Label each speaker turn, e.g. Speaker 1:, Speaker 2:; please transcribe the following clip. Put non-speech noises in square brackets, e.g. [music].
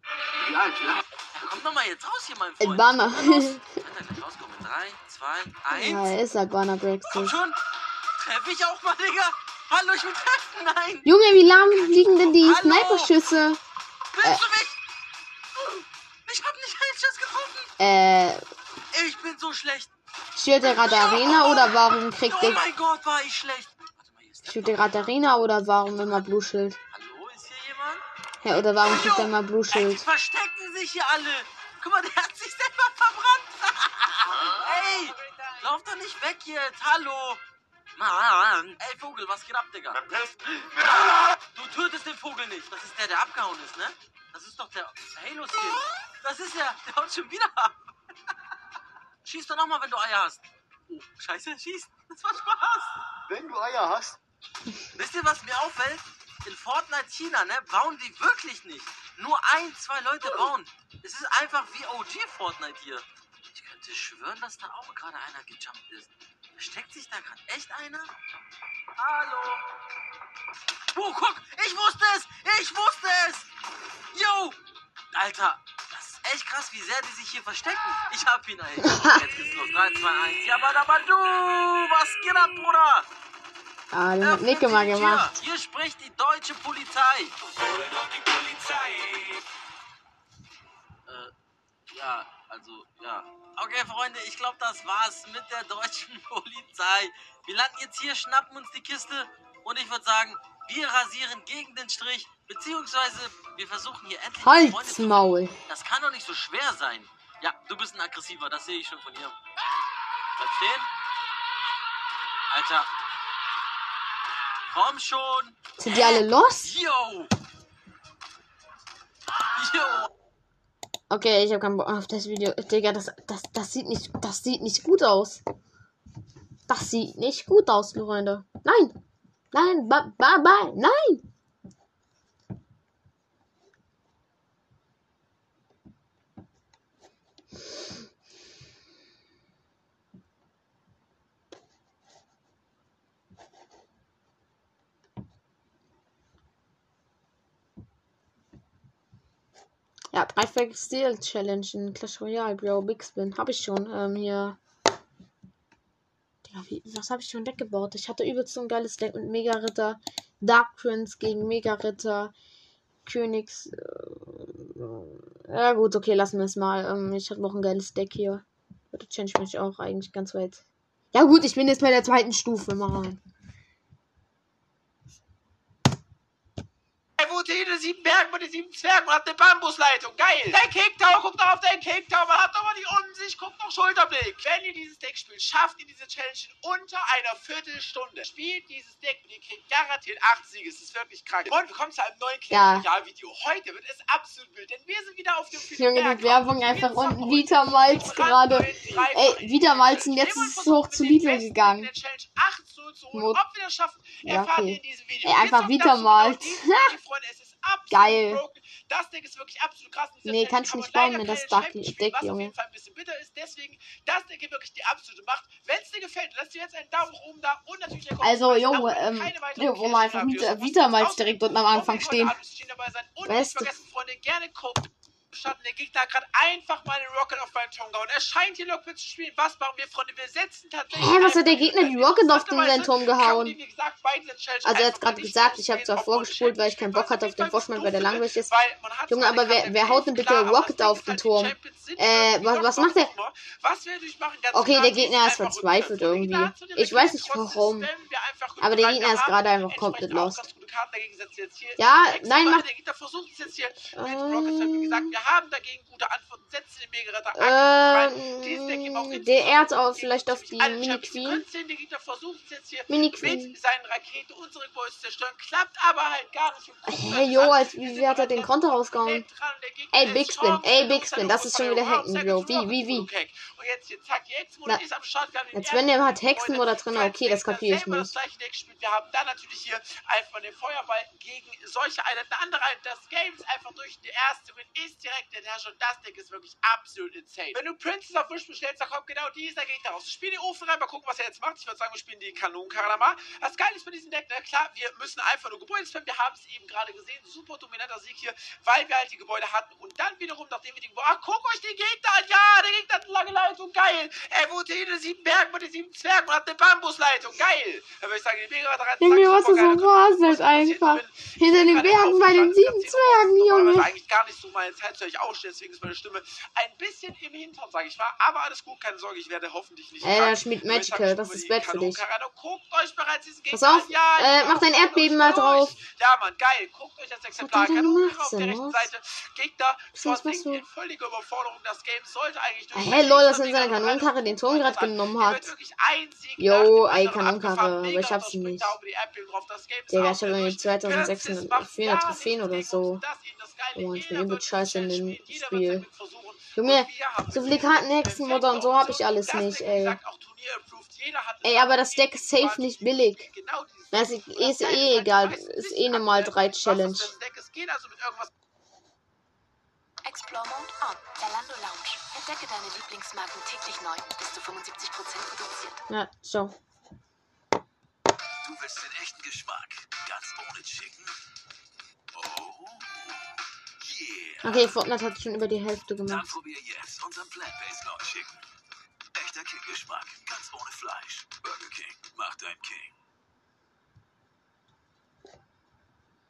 Speaker 1: Wie alt, ja?
Speaker 2: Ja, komm doch mal jetzt raus hier, mein Freund.
Speaker 3: Albaner.
Speaker 2: Kann er gleich rauskommen? In Drei, zwei, eins.
Speaker 3: ja, er ist Albaner
Speaker 2: Komm
Speaker 3: Brexit.
Speaker 2: schon. Treff ich auch mal, Digga. Hallo, ich will treffen. Nein.
Speaker 3: Junge, wie lahm liegen denn die? Sniperschüsse?
Speaker 2: Willst du mich? Ich hab nicht einen Schuss getroffen.
Speaker 3: Äh,
Speaker 2: Ich bin so schlecht.
Speaker 3: spielt der gerade Arena oder warum kriegt
Speaker 2: Oh
Speaker 3: der,
Speaker 2: mein Gott, war ich schlecht. Warte mal, hier ist der.
Speaker 3: spielt der gerade Arena oder warum immer Blue Shield? Ja, oder warum kriegt er immer Blue
Speaker 2: Ey,
Speaker 3: Shield?
Speaker 2: verstecken sich hier alle. Guck mal, der hat sich selber verbrannt. [laughs] Ey, lauf doch nicht weg jetzt. Hallo. Mann. Ey, Vogel, was geht ab, Digga? Du tötest den Vogel nicht. Das ist der, der abgehauen ist, ne? Das ist doch der Halo-Skin. Das ist er. Der haut schon wieder ab. [laughs] Schieß doch nochmal, wenn du Eier hast. Oh, scheiße, schieß. Das war Spaß.
Speaker 4: Wenn du Eier hast,
Speaker 2: Wisst ihr, was mir auffällt? In Fortnite China, ne, bauen die wirklich nicht. Nur ein, zwei Leute bauen. Es ist einfach wie OG Fortnite hier. Ich könnte schwören, dass da auch gerade einer gejumpt ist. Versteckt sich da gerade echt einer? Hallo? Oh, guck, ich wusste es! Ich wusste es! Yo! Alter, das ist echt krass, wie sehr die sich hier verstecken. Ich hab ihn, ey. Jetzt geht's los. 3, 2, 1. Ja, aber du! Was geht ab, Bruder?
Speaker 3: Ah, den hat
Speaker 2: Öffnen
Speaker 3: Nick
Speaker 2: Sie
Speaker 3: mal
Speaker 2: die
Speaker 3: gemacht.
Speaker 2: Hier spricht die deutsche Polizei. Äh, ja, also, ja. Okay, Freunde, ich glaube, das war's mit der deutschen [laughs] Polizei. Wir landen jetzt hier, schnappen uns die Kiste und ich würde sagen, wir rasieren gegen den Strich, beziehungsweise wir versuchen hier endlich Freunde
Speaker 3: Halt's
Speaker 2: zu
Speaker 3: Maul.
Speaker 2: das kann doch nicht so schwer sein. Ja, du bist ein aggressiver, das sehe ich schon von hier. Bleib stehen. Alter. Komm schon.
Speaker 3: Sind die alle lost?
Speaker 2: Yo. Yo.
Speaker 3: Okay, ich habe keinen Bock auf das Video. Digga, das, das, das sieht nicht, das sieht nicht gut aus. Das sieht nicht gut aus, Freunde. Nein. Nein, bye, bye, bye. Nein. Ja, dreifach Steel Challenge in Clash Royale, Bro, Big Spin. Hab ich schon, ähm, hier. Digga, wie, was habe ich schon weggebaut? Ich hatte übelst so ein geiles Deck mit Mega Ritter, Dark Prince gegen Mega Ritter, Königs. Äh, ja, gut, okay, lassen wir es mal. Ähm, ich habe noch ein geiles Deck hier. Da change ich mich auch eigentlich ganz weit. Ja, gut, ich bin jetzt bei der zweiten Stufe, Mann.
Speaker 5: Er wohnt hinter sieben Bergen bei den sieben Zwergen und hat eine Bambusleitung. Geil. Dein Cake-Tower, guckt doch auf deinen Cake-Tower. Hat doch mal die Umsicht, guckt noch Schulterblick. Wenn ihr dieses Deck spielt, schafft ihr diese Challenge in unter einer Viertelstunde. Spielt dieses Deck und ihr kriegt garantiert acht Siege. Es ist wirklich krank. Und willkommen zu einem neuen
Speaker 3: Ja.
Speaker 5: Clash-Royale-Video. Heute wird es absolut wild, denn wir sind wieder auf dem vierten
Speaker 3: Junge, die Werbung einfach unten. Vita Malz gerade. Ey, Vita Malzen, jetzt ist es hoch zu Lidl gegangen.
Speaker 5: Der Challenge 8 zu zu holen.
Speaker 3: Mo-
Speaker 5: Ob wir das schaffen,
Speaker 3: Ja, okay.
Speaker 5: wir in diesem Video.
Speaker 3: Ey, einfach
Speaker 5: Wir
Speaker 3: Vita Malz. [laughs]
Speaker 5: Freunde, es ist absolut
Speaker 3: Geil.
Speaker 5: broken. Das Deck ist wirklich absolut krass.
Speaker 3: Nee, kannst
Speaker 5: kann
Speaker 3: nicht
Speaker 5: man
Speaker 3: bauen, wenn das Deck- Deck,
Speaker 5: was auf
Speaker 3: Junge.
Speaker 5: jeden Fall ein bisschen bitter ist. Deswegen, das Deck hier wirklich die absolute Macht. Wenn es dir gefällt, lass dir jetzt einen Daumen nach oben da und natürlich einen
Speaker 3: Also. Junge, ähm, wir wollen
Speaker 5: Videos
Speaker 3: einfach Vita Malz
Speaker 5: außerdem
Speaker 3: direkt unten am Anfang stehen. Beste.
Speaker 5: Freunde, gerne Code Schatten, der Gegner hat gerade einfach mal einen Rocket auf meinen Turm gehauen. Er scheint hier Lockpit zu spielen. Was machen wir, Freunde? Wir setzen tatsächlich.
Speaker 3: Hä, was hat der Gegner
Speaker 5: diese
Speaker 3: Rocket auf den seinen Turm gehauen?
Speaker 5: die, gesagt,
Speaker 3: Also er hat gerade gesagt, ich habe zwar vorgespult, weil ich keinen Bock hatte auf den Vorspann, weil der langweilig ist. Junge, aber wer- wer haut denn bitte Rocket auf den Turm? Äh, was- was macht der?
Speaker 5: Was wir natürlich machen,
Speaker 3: Okay,
Speaker 5: klar,
Speaker 3: der Gegner ist verzweifelt irgendwie. Ich weiß nicht warum. Aber der Gegner ist gerade einfach komplett lost.
Speaker 5: Karten dagegen setzen jetzt hier.
Speaker 3: Ja, nein, mach-
Speaker 5: Der Gegner versucht es jetzt hier mit. Rockets. Wie gesagt, wir haben dagegen gute Antworten. Setzen den auch
Speaker 3: Ähm, der auch
Speaker 5: geben,
Speaker 3: vielleicht auf die. Mini-Queen.
Speaker 5: Der Gegner versucht es jetzt hier mit seinen Raketen unsere zu zerstören. Klappt aber halt gar nicht.
Speaker 3: Hey, yo, als wie, hat er den Konter rausgehauen? Ey, Big Spin, ey. Big Spin, das ist schon wieder hacken, Bro. Wie, wie, wie?
Speaker 5: Und jetzt hier, zack, die Hexenmode
Speaker 3: Na,
Speaker 5: ist am Start.
Speaker 3: Als wenn der hat
Speaker 5: Gebäude.
Speaker 3: drin, okay, das
Speaker 5: Frank
Speaker 3: kapier ich nicht.
Speaker 5: Wir haben dann natürlich hier einfach den Feuerball gegen solche. Eine andere das Game ist einfach durch. Der erste Win ist direkt der Herrscher und das Deck ist wirklich absolut insane. Wenn du Princess auf Wish bestellst, dann kommt genau dieser Gegner raus. Spiel den Ofen rein, mal gucken, was er jetzt macht. Ich würde sagen, wir spielen die Kanonenkarre mal. Das Geile ist bei diesem Deck, na klar, wir müssen einfach nur Gebäude spammen. Wir haben es eben gerade gesehen. Super dominanter Sieg hier, weil wir halt die Gebäude hatten. Und dann wiederum, nachdem wir die Gebäude. Ach, guck euch den Gegner an. Ja, der Gegner hat eine lange Leitung. Geil. Er wohnt hinter den sieben Bergen mit den sieben Zwergen und hat eine Bambusleitung. Geil. Da würde ich sagen, die Mega rein.
Speaker 3: Junge, was du so raselt einfach. Hinter den Bergen bei den sieben Zwergen, Junge.
Speaker 5: Das eigentlich gar nicht so meine Zeit zu euch deswegen ist meine Stimme ein bisschen im Hintern, sage ich mal. Aber alles gut, keine Sorge, ich werde hoffentlich nicht. Ich würde
Speaker 3: Magical, das ist bad
Speaker 5: die
Speaker 3: für dich.
Speaker 5: Guckt euch bereits diesen Gegner
Speaker 3: Pass auf.
Speaker 5: Ja,
Speaker 3: äh,
Speaker 5: die
Speaker 3: mach dein
Speaker 5: macht
Speaker 3: Erdbeben mal drauf.
Speaker 5: Ja, Mann, geil. Guckt euch das Exemplar an. auf der rechten? Seite. Gegner
Speaker 3: Was machst
Speaker 5: versinken
Speaker 3: du?
Speaker 5: in völliger Überforderung. Das Game sollte eigentlich durch.
Speaker 3: Hä, lol, dass er in seiner Kanonenkarre den Turm gerade genommen hat. Jo, ey, Kanonenkarre, aber ich hab sie nicht. Digga, ich habe irgendwie 2600, 400 Trophäen oder so. Oh, ich bin übel scheiße in dem Spiel. Junge, so viele Karten Hexenmutter und so habe ich alles nicht, ey. Ey, aber das Deck ist safe nicht billig. Das ist, ist eh egal, ist eh eine mal 3 Challenge.
Speaker 6: Explore Mode on. Zalando Lounge. Entdecke deine Lieblingsmarken täglich neu. Bis zu 75% reduziert.
Speaker 3: Ja, so.
Speaker 7: Du willst den echten Geschmack, ganz ohne Chicken? Oh, yeah.
Speaker 3: Okay, Fortnite hat schon über die Hälfte
Speaker 7: Dann
Speaker 3: gemacht.
Speaker 7: probier jetzt unseren Plant-Based Long Chicken. Echter King-Geschmack, ganz ohne Fleisch. Burger King, mach dein King.